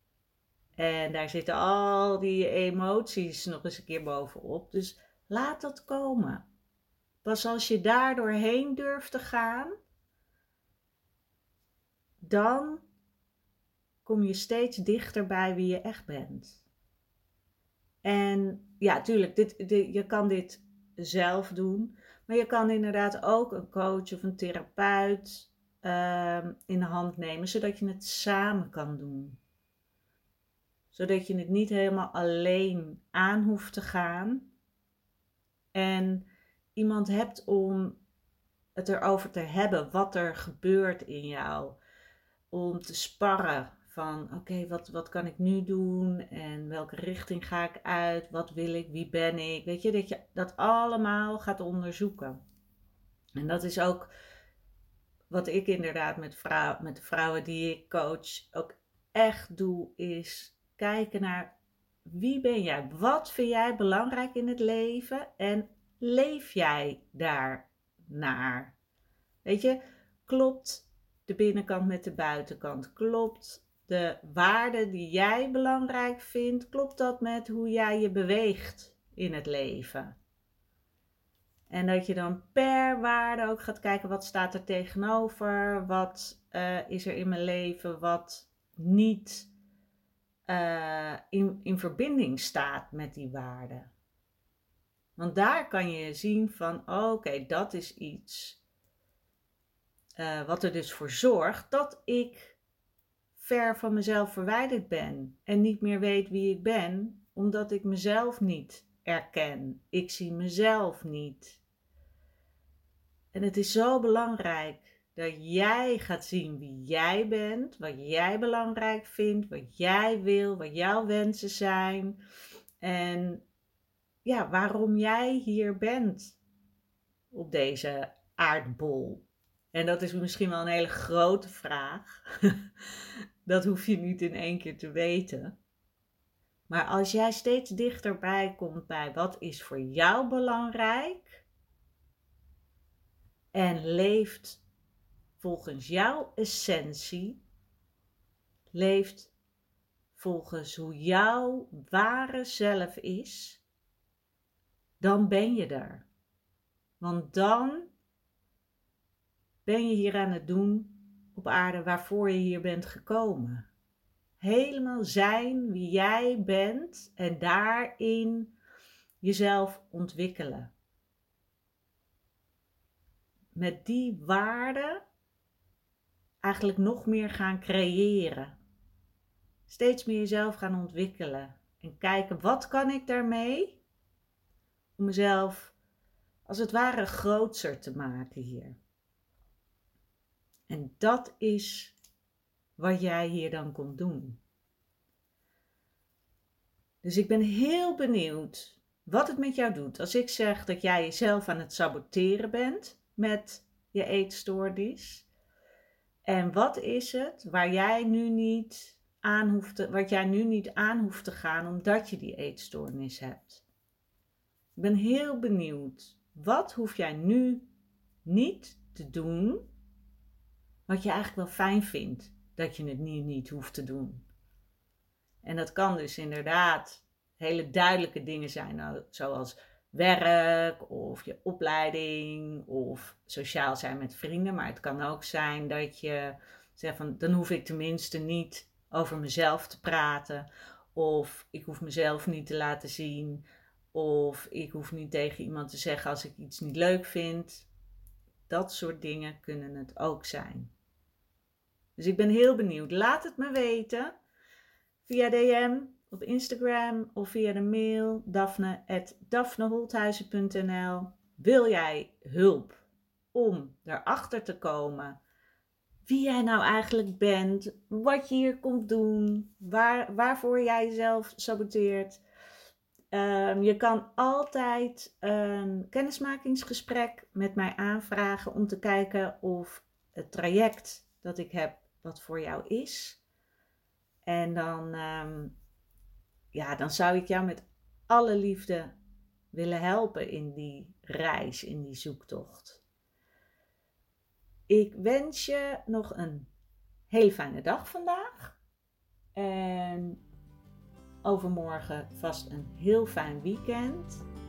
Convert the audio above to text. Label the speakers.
Speaker 1: En daar zitten al die emoties nog eens een keer bovenop. Dus laat dat komen. Pas als je daar doorheen durft te gaan, dan kom je steeds dichter bij wie je echt bent. En ja, tuurlijk, dit, je kan dit zelf doen. Maar je kan inderdaad ook een coach of een therapeut uh, in de hand nemen, zodat je het samen kan doen. Zodat je het niet helemaal alleen aan hoeft te gaan. En iemand hebt om het erover te hebben wat er gebeurt in jou. Om te sparren van oké, wat, wat kan ik nu doen en welke richting ga ik uit, wat wil ik, wie ben ik. Weet je, dat je dat allemaal gaat onderzoeken. En dat is ook wat ik inderdaad met, vrouw, met de vrouwen die ik coach ook echt doe, is kijken naar wie ben jij, wat vind jij belangrijk in het leven en leef jij daar naar? Weet je, klopt de binnenkant met de buitenkant? Klopt de waarden die jij belangrijk vindt, klopt dat met hoe jij je beweegt in het leven? En dat je dan per waarde ook gaat kijken wat staat er tegenover, wat uh, is er in mijn leven wat niet uh, in, in verbinding staat met die waarden. Want daar kan je zien van, oké, dat is iets uh, wat er dus voor zorgt dat ik ver van mezelf verwijderd ben en niet meer weet wie ik ben, omdat ik mezelf niet erken. Ik zie mezelf niet. En het is zo belangrijk dat jij gaat zien wie jij bent, wat jij belangrijk vindt, wat jij wil, wat jouw wensen zijn en ja, waarom jij hier bent op deze aardbol. En dat is misschien wel een hele grote vraag. Dat hoef je niet in één keer te weten. Maar als jij steeds dichterbij komt bij wat is voor jou belangrijk en leeft volgens jouw essentie, leeft volgens hoe jouw ware zelf is, dan ben je er. Want dan ben je hier aan het doen op aarde waarvoor je hier bent gekomen. Helemaal zijn wie jij bent en daarin jezelf ontwikkelen. Met die waarden eigenlijk nog meer gaan creëren. Steeds meer jezelf gaan ontwikkelen en kijken wat kan ik daarmee om mezelf als het ware grootser te maken hier. En dat is wat jij hier dan komt doen. Dus ik ben heel benieuwd wat het met jou doet als ik zeg dat jij jezelf aan het saboteren bent met je eetstoornis. En wat is het waar jij nu niet aan hoeft te, wat jij nu niet aan hoeft te gaan omdat je die eetstoornis hebt? Ik ben heel benieuwd. Wat hoef jij nu niet te doen wat je eigenlijk wel fijn vindt dat je het nu niet hoeft te doen. En dat kan dus inderdaad hele duidelijke dingen zijn, nou, zoals werk of je opleiding of sociaal zijn met vrienden. Maar het kan ook zijn dat je zegt van dan hoef ik tenminste niet over mezelf te praten. Of ik hoef mezelf niet te laten zien. Of ik hoef niet tegen iemand te zeggen als ik iets niet leuk vind. Dat soort dingen kunnen het ook zijn. Dus ik ben heel benieuwd. Laat het me weten via DM op Instagram of via de mail daphne.daphneholthuizen.nl Wil jij hulp om erachter te komen wie jij nou eigenlijk bent, wat je hier komt doen, waar, waarvoor jij jezelf saboteert, Ehm, je kan altijd een kennismakingsgesprek met mij aanvragen om te kijken of het traject dat ik heb wat voor jou is. En dan, ehm, ja, dan zou ik jou met alle liefde willen helpen in die reis, in die zoektocht. Ik wens je nog een hele fijne dag vandaag. En overmorgen vast een heel fijn weekend.